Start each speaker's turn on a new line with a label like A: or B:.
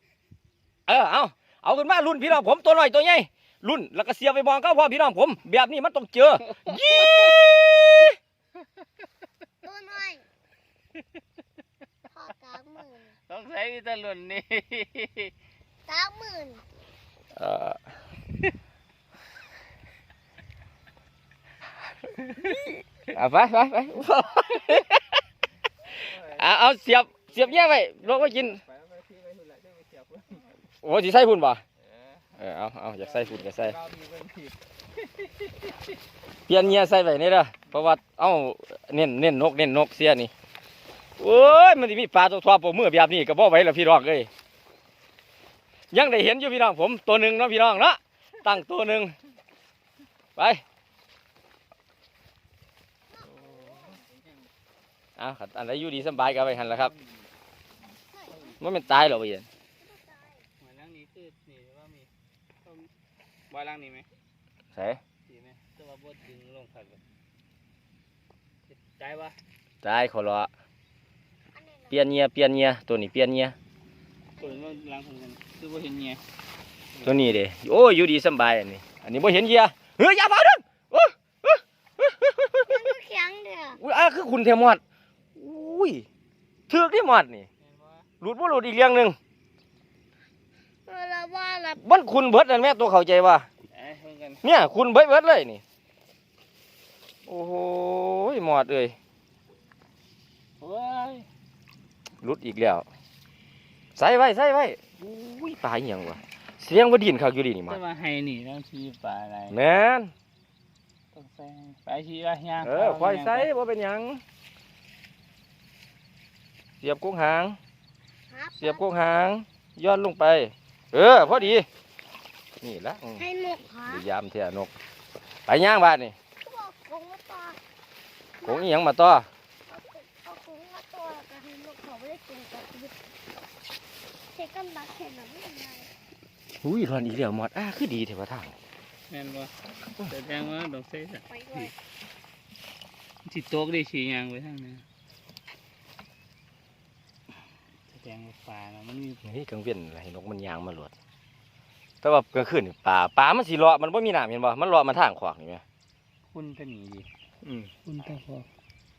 A: เออเอาเอาขึ้นมารุ่นพี่น้องผมตัวหน่อยตัวใหญ่รุ่นแล้วก็เสียบไปมองก็พอพี่น้องผม แบบนี้มันต้องเจอยี่
B: ตัวน้อยพ่อกางหมื่น
C: ต้องใช้วิตาลุนนี่
B: กางหมื่น
A: เออเอาไปไปไปเอาเอาเสียบเสียบแย่ไปลงไปกิน
C: ไปไปที่ไปหุ่นละได้ไปเสียบ
A: โอ้สิใส่พุ่นบ่
C: เออ
A: เออเอาเอาอยากใส่พุ่นก็ใส่
C: เรามีเบิ้งผิด
A: เปลี่ยนเงียใส่ไว้นี่เด้อเพราะว่าเอาเน้นเน้นนกเน้นนกเสียนี่ โอ้ยมันสิมีปลาตัวทอปมือแบบนี้ก็บ่ไหวแล้วพี่น้องเอ้ยยังได้เห็นอยู่พี่น้องผมตัวหนึ่งเนาะพี่น้องเนาะตั้งตัวหนึ่งไปเอาขัดอันใดอยู่ดีสำบายก็เอาไปหันละครับมันเป็นตายหรอกเพี่น
C: หอยล่างนี้คือนี่ว่ามีต้องบอยล่างนี้ไหม
A: ใส่
C: ดีไหมตัวว่าบดดึงลงผักเลยใจปะ
A: ตายขอรอ
B: อันนี้
A: เป ลี่ยนเงียเปลี่ยนเงียตัวนี้เปลี่ยนเงีย
C: ตัวนี้มันล้างคนกันคือว่าเห็นเงี้ย
A: ตัวนี้เด้โอ้ยอยู่ดีสำบายอันนี้ อันนี้บ่เห็นเหยียเฮ้ยอย่ามาเด้อโอ้ย
B: มันก็แข็งเด้อ
A: อุ้ยอะคือคุณเทมอดอุ้ยถือกที่มอดนี่
C: เห็นปะ
A: หลุดบ่หลุดอีกเรื่องหนึง
B: เวลาว่าละ
A: มันคุณเบิดนั่นแม่ตัวเข้าใจว่า
C: เอ้ยเหมือนกัน
A: เนี่ยคุณเบิดเบิดเลยนี่โอ้โหหมอดเอ้ย
C: โอ้ย
A: หลุดอีกแล้ว ใส่ไว้ใส่ไว้อุ้ยปลาอีหยังวะเสียงบ่ดินคักอยู่ดีนี่มา
C: จะมาให้นี่ต้องชี้ปลาอะไร
A: แม่น
C: ต้องใส่ไปชี้ว่าย่าง
A: เออควายใส่บ่เป็นหยัง เสียบกุ้งหาง
B: หา
A: เสียบกุ้งหางย้อนลงไป เออพอดี นี่ละอืม
B: ให้นกหา
A: พยายามเทียนก ไปย่างบ้านนี่
B: เขาบอกกงมาต่อ
A: คงอีหยังมาต่อ
B: เอาเอาก งมาต่อแล้วก็ให้นกเขาไม่ได้กินกับชีวิตเทกันบักเห็นหรือไม่ยังไง
A: อุ้ยรอนอีเดียวหมดอ่าคือดีเถอะว่าทาง
C: แม่นปะแสดงว่าต้องใส่สัก
B: ไปด้วย
C: ที่โต๊ะได้ชี้ยางไว้ทางนี้แสดงว่าปลาน่ะมันมี
A: นี่กังเวียนอะไรนกมันยางมาหลดแต่ว่ากลางคืนนี่ป่าป่ามันสีเลาะมันไม่มีน้ำเห็นบ่มันเลาะมาทางขวางนี่ไหม
C: คุณตะหนีดิ
A: อืม
C: คุณตะพอ
B: เอา